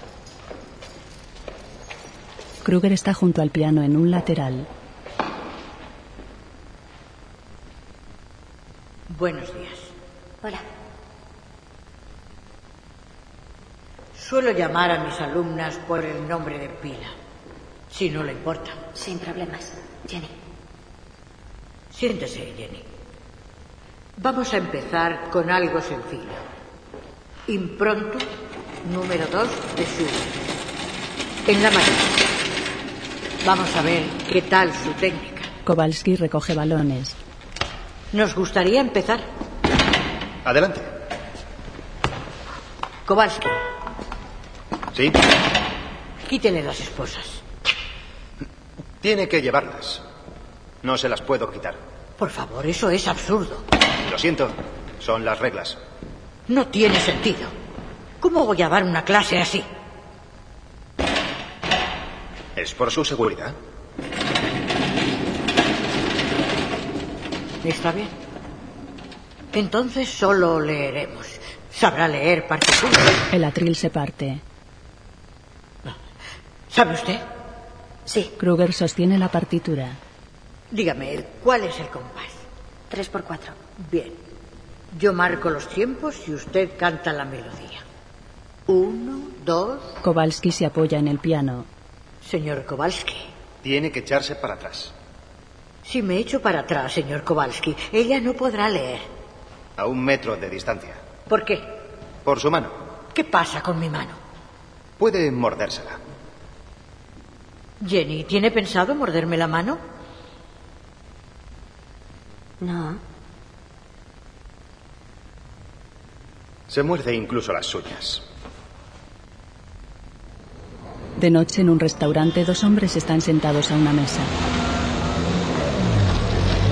Kruger está junto al piano en un lateral. Buenos días. Hola. Suelo llamar a mis alumnas por el nombre de pila, si no le importa. Sin problemas. Jenny. Siéntese, Jenny. Vamos a empezar con algo sencillo. Impronto número dos de Schubert. En la mano. Vamos a ver qué tal su técnica. Kowalski recoge balones. Nos gustaría empezar. Adelante. Kowalski, ¿Sí? quítele las esposas. Tiene que llevarlas. No se las puedo quitar. Por favor, eso es absurdo. Lo siento. Son las reglas. No tiene sentido. ¿Cómo voy a dar una clase así? Es por su seguridad. Está bien. Entonces solo leeremos. Sabrá leer partituras. El atril se parte. ¿Sabe usted? Sí. Kruger sostiene la partitura. Dígame, ¿cuál es el compás? Tres por cuatro. Bien. Yo marco los tiempos y usted canta la melodía. Uno, dos. Kowalski se apoya en el piano. Señor Kowalski. Tiene que echarse para atrás. Si me echo para atrás, señor Kowalski, ella no podrá leer. A un metro de distancia. ¿Por qué? Por su mano. ¿Qué pasa con mi mano? Puede mordérsela. Jenny, ¿tiene pensado morderme la mano? No. Se muerde incluso las suyas. De noche en un restaurante dos hombres están sentados a una mesa.